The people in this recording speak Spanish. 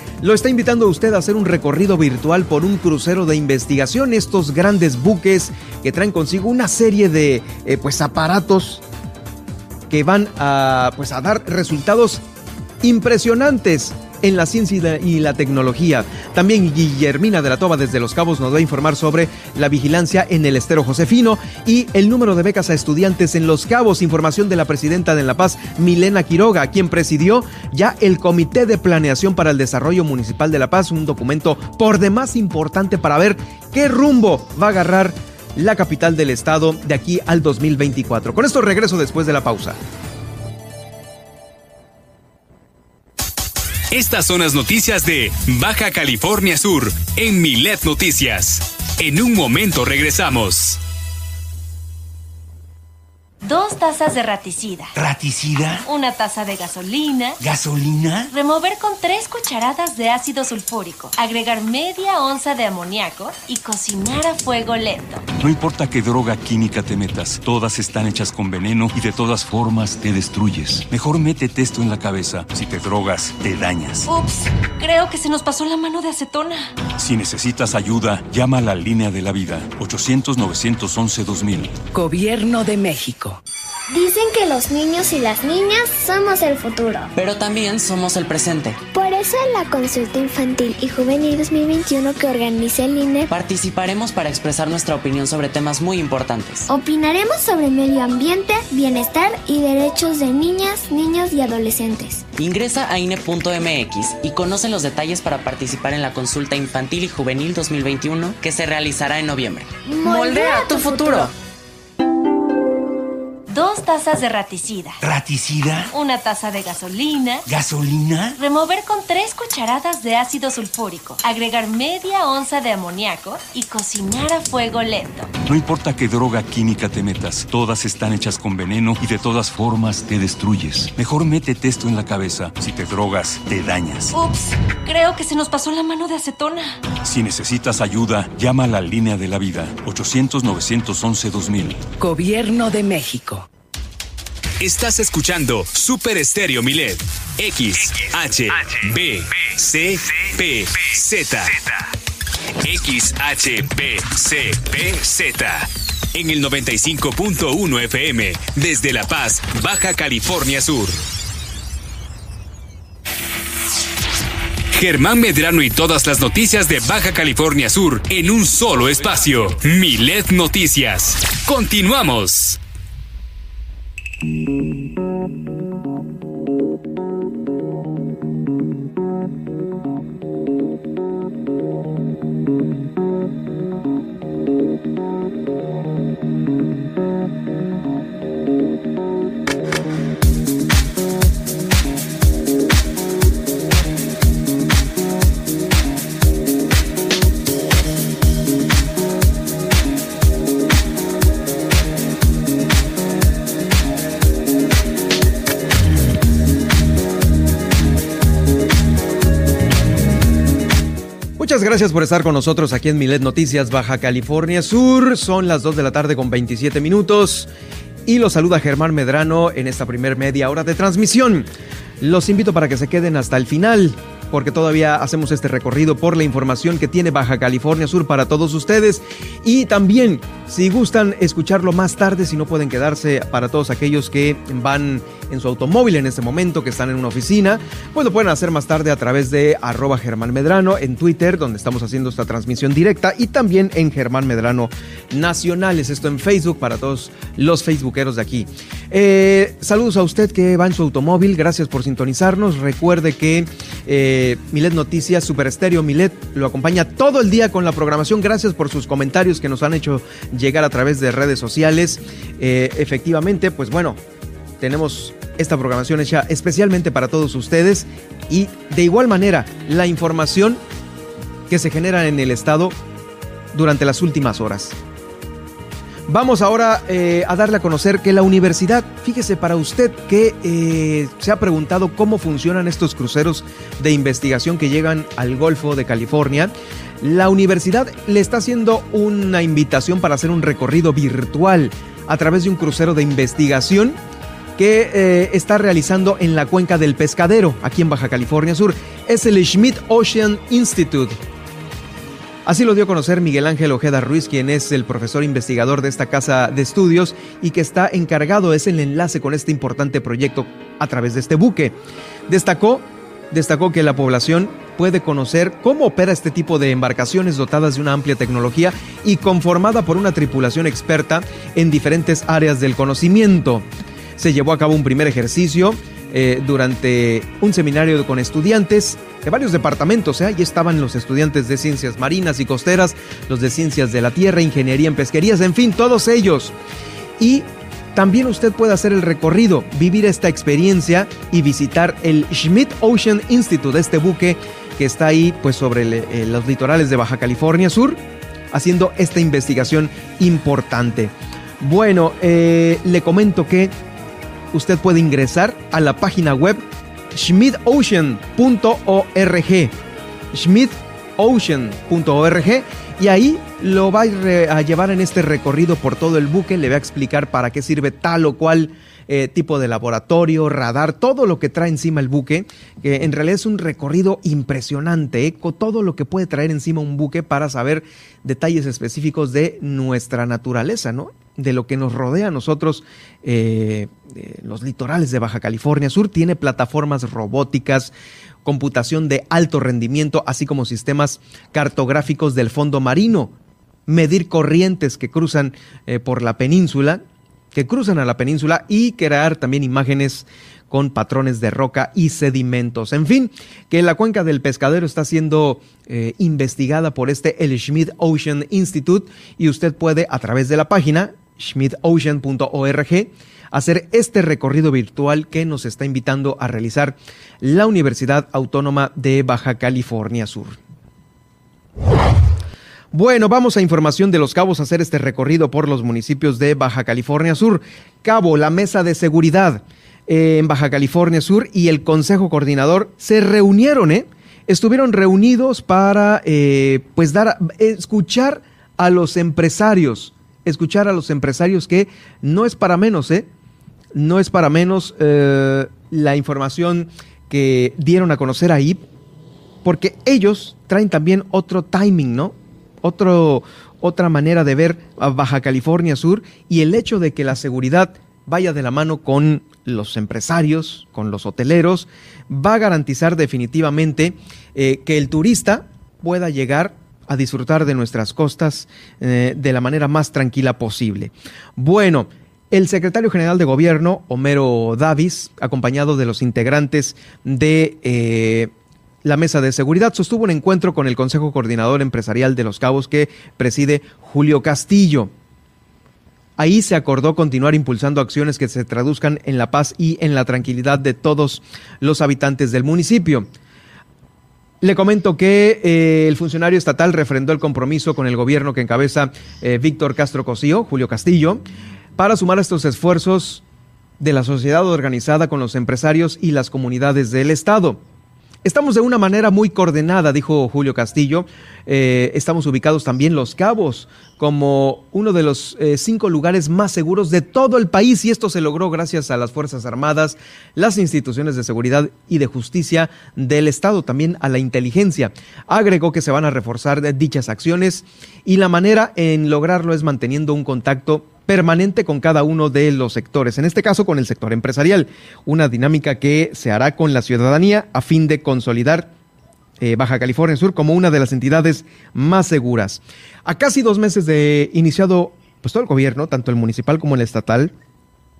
lo está invitando a usted a hacer un recorrido virtual por un crucero de investigación, estos grandes buques que traen consigo una serie de eh, pues aparatos que van a pues a dar resultados impresionantes en la ciencia y la tecnología. También Guillermina de la Toba desde Los Cabos nos va a informar sobre la vigilancia en el estero Josefino y el número de becas a estudiantes en Los Cabos. Información de la presidenta de La Paz, Milena Quiroga, quien presidió ya el Comité de Planeación para el Desarrollo Municipal de La Paz, un documento por demás importante para ver qué rumbo va a agarrar la capital del estado de aquí al 2024. Con esto regreso después de la pausa. Estas son las noticias de Baja California Sur en Milet Noticias. En un momento regresamos. Dos tazas de raticida. ¿Raticida? Una taza de gasolina. ¿Gasolina? Remover con tres cucharadas de ácido sulfúrico. Agregar media onza de amoníaco y cocinar a fuego lento. No importa qué droga química te metas, todas están hechas con veneno y de todas formas te destruyes. Mejor métete esto en la cabeza. Si te drogas, te dañas. Ups, creo que se nos pasó la mano de acetona. Si necesitas ayuda, llama a la línea de la vida. 800-911-2000. Gobierno de México. Dicen que los niños y las niñas somos el futuro. Pero también somos el presente. Por eso en la consulta infantil y juvenil 2021 que organiza el INE, participaremos para expresar nuestra opinión sobre temas muy importantes. Opinaremos sobre medio ambiente, bienestar y derechos de niñas, niños y adolescentes. Ingresa a INE.mx y conoce los detalles para participar en la consulta infantil y juvenil 2021 que se realizará en noviembre. Moldea, tu futuro. Tazas de raticida. ¿Raticida? Una taza de gasolina. ¿Gasolina? Remover con tres cucharadas de ácido sulfúrico. Agregar media onza de amoníaco y cocinar a fuego lento. No importa qué droga química te metas, todas están hechas con veneno y de todas formas te destruyes. Mejor métete esto en la cabeza. Si te drogas, te dañas. Ups, creo que se nos pasó la mano de acetona. Si necesitas ayuda, llama a la línea de la vida. 800-911-2000. Gobierno de México. Estás escuchando Super Estéreo Milet. X, H, B, C, P, Z. X, H, B, C, P, Z. En el 95.1 FM, desde La Paz, Baja California Sur. Germán Medrano y todas las noticias de Baja California Sur en un solo espacio. Milet Noticias. Continuamos. Thank you. Gracias por estar con nosotros aquí en Milet Noticias Baja California Sur. Son las 2 de la tarde con 27 minutos y los saluda Germán Medrano en esta primer media hora de transmisión. Los invito para que se queden hasta el final porque todavía hacemos este recorrido por la información que tiene Baja California Sur para todos ustedes. Y también, si gustan escucharlo más tarde, si no pueden quedarse para todos aquellos que van en su automóvil en este momento, que están en una oficina, pues lo pueden hacer más tarde a través de arroba Germán Medrano en Twitter, donde estamos haciendo esta transmisión directa, y también en Germán Medrano Nacionales, esto en Facebook para todos los facebookeros de aquí. Eh, saludos a usted que va en su automóvil, gracias por sintonizarnos. Recuerde que eh, Milet Noticias, Super Estéreo Milet lo acompaña todo el día con la programación. Gracias por sus comentarios que nos han hecho llegar a través de redes sociales. Eh, efectivamente, pues bueno, tenemos esta programación hecha especialmente para todos ustedes y de igual manera la información que se genera en el estado durante las últimas horas. Vamos ahora eh, a darle a conocer que la universidad, fíjese para usted que eh, se ha preguntado cómo funcionan estos cruceros de investigación que llegan al Golfo de California, la universidad le está haciendo una invitación para hacer un recorrido virtual a través de un crucero de investigación que eh, está realizando en la cuenca del Pescadero, aquí en Baja California Sur. Es el Schmidt Ocean Institute. Así lo dio a conocer Miguel Ángel Ojeda Ruiz, quien es el profesor investigador de esta casa de estudios y que está encargado, es el enlace con este importante proyecto a través de este buque. Destacó, destacó que la población puede conocer cómo opera este tipo de embarcaciones dotadas de una amplia tecnología y conformada por una tripulación experta en diferentes áreas del conocimiento. Se llevó a cabo un primer ejercicio eh, durante un seminario con estudiantes de varios departamentos. ¿eh? Allí estaban los estudiantes de ciencias marinas y costeras, los de ciencias de la tierra, ingeniería en pesquerías, en fin, todos ellos. Y también usted puede hacer el recorrido, vivir esta experiencia y visitar el Schmidt Ocean Institute, este buque que está ahí pues sobre eh, los litorales de Baja California Sur, haciendo esta investigación importante. Bueno, eh, le comento que usted puede ingresar a la página web schmidocean.org. schmidocean.org y ahí lo va a llevar en este recorrido por todo el buque, le va a explicar para qué sirve tal o cual eh, tipo de laboratorio, radar, todo lo que trae encima el buque, que en realidad es un recorrido impresionante, ¿eh? con todo lo que puede traer encima un buque para saber detalles específicos de nuestra naturaleza, ¿no? De lo que nos rodea a nosotros, eh, los litorales de Baja California Sur, tiene plataformas robóticas, computación de alto rendimiento, así como sistemas cartográficos del fondo marino, medir corrientes que cruzan eh, por la península, que cruzan a la península y crear también imágenes con patrones de roca y sedimentos. En fin, que la cuenca del pescadero está siendo eh, investigada por este el Schmidt Ocean Institute y usted puede a través de la página schmidocean.org hacer este recorrido virtual que nos está invitando a realizar la Universidad Autónoma de Baja California Sur. Bueno, vamos a información de los cabos, a hacer este recorrido por los municipios de Baja California Sur. Cabo, la mesa de seguridad eh, en Baja California Sur y el Consejo Coordinador se reunieron, ¿eh? Estuvieron reunidos para, eh, pues, dar, escuchar a los empresarios, escuchar a los empresarios que no es para menos, ¿eh? No es para menos eh, la información que dieron a conocer ahí, porque ellos traen también otro timing, ¿no? Otro, otra manera de ver a Baja California Sur y el hecho de que la seguridad vaya de la mano con los empresarios, con los hoteleros, va a garantizar definitivamente eh, que el turista pueda llegar a disfrutar de nuestras costas eh, de la manera más tranquila posible. Bueno, el secretario general de gobierno, Homero Davis, acompañado de los integrantes de eh, la mesa de seguridad, sostuvo un encuentro con el Consejo Coordinador Empresarial de Los Cabos que preside Julio Castillo. Ahí se acordó continuar impulsando acciones que se traduzcan en la paz y en la tranquilidad de todos los habitantes del municipio. Le comento que eh, el funcionario estatal refrendó el compromiso con el gobierno que encabeza eh, Víctor Castro Cosío, Julio Castillo, para sumar estos esfuerzos de la sociedad organizada con los empresarios y las comunidades del Estado. Estamos de una manera muy coordinada, dijo Julio Castillo. Eh, estamos ubicados también Los Cabos como uno de los eh, cinco lugares más seguros de todo el país y esto se logró gracias a las Fuerzas Armadas, las instituciones de seguridad y de justicia del Estado, también a la inteligencia. Agregó que se van a reforzar dichas acciones y la manera en lograrlo es manteniendo un contacto permanente con cada uno de los sectores, en este caso con el sector empresarial, una dinámica que se hará con la ciudadanía a fin de consolidar eh, Baja California Sur como una de las entidades más seguras. A casi dos meses de iniciado pues, todo el gobierno, tanto el municipal como el estatal,